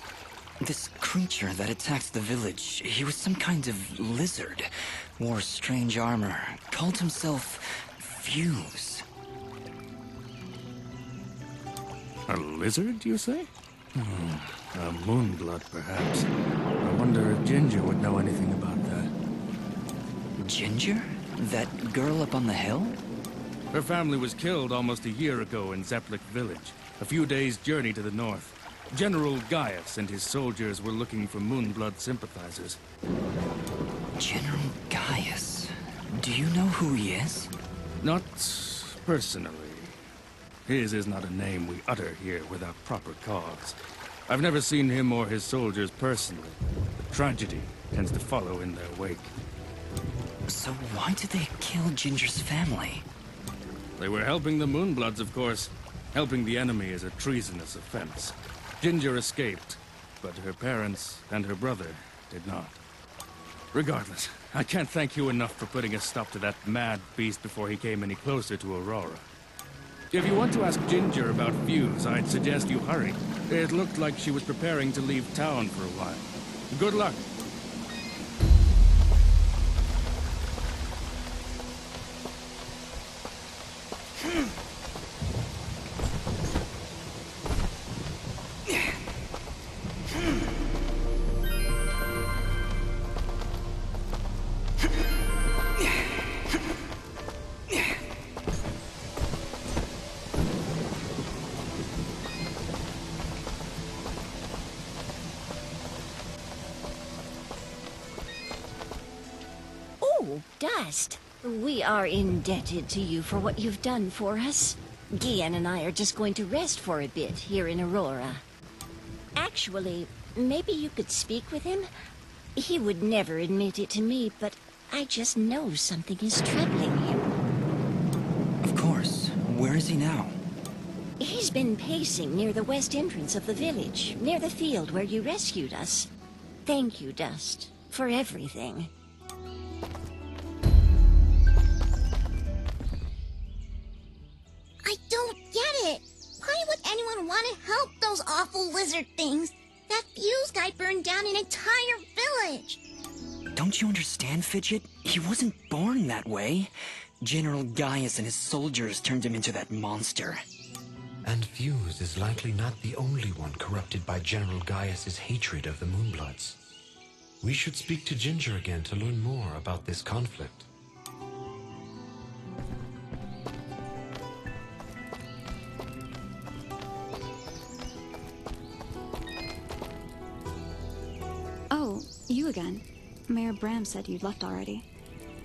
This creature that attacked the village, he was some kind of lizard, wore strange armor, called himself Fuse. A lizard, you say? Hmm. A moonblood, perhaps. I wonder if Ginger would know anything about that. Ginger? That girl up on the hill? Her family was killed almost a year ago in Zeplik village, a few days' journey to the north. General Gaius and his soldiers were looking for Moonblood sympathizers. General Gaius. Do you know who he is? Not personally. His is not a name we utter here without proper cause. I've never seen him or his soldiers personally. But tragedy tends to follow in their wake. So why did they kill Ginger's family? They were helping the Moonbloods, of course. Helping the enemy is a treasonous offense. Ginger escaped, but her parents and her brother did not. Regardless, I can't thank you enough for putting a stop to that mad beast before he came any closer to Aurora. If you want to ask Ginger about Fuse, I'd suggest you hurry. It looked like she was preparing to leave town for a while. Good luck. Oh, Dust. We are indebted to you for what you've done for us. Gian and I are just going to rest for a bit here in Aurora. Actually, maybe you could speak with him? He would never admit it to me, but I just know something is troubling him. Of course. Where is he now? He's been pacing near the west entrance of the village, near the field where you rescued us. Thank you, Dust, for everything. Lizard things? That fuse guy burned down an entire village. Don't you understand, Fidget? He wasn't born that way. General Gaius and his soldiers turned him into that monster. And Fuse is likely not the only one corrupted by General Gaius's hatred of the Moonbloods. We should speak to Ginger again to learn more about this conflict. Again. Mayor Bram said you'd left already.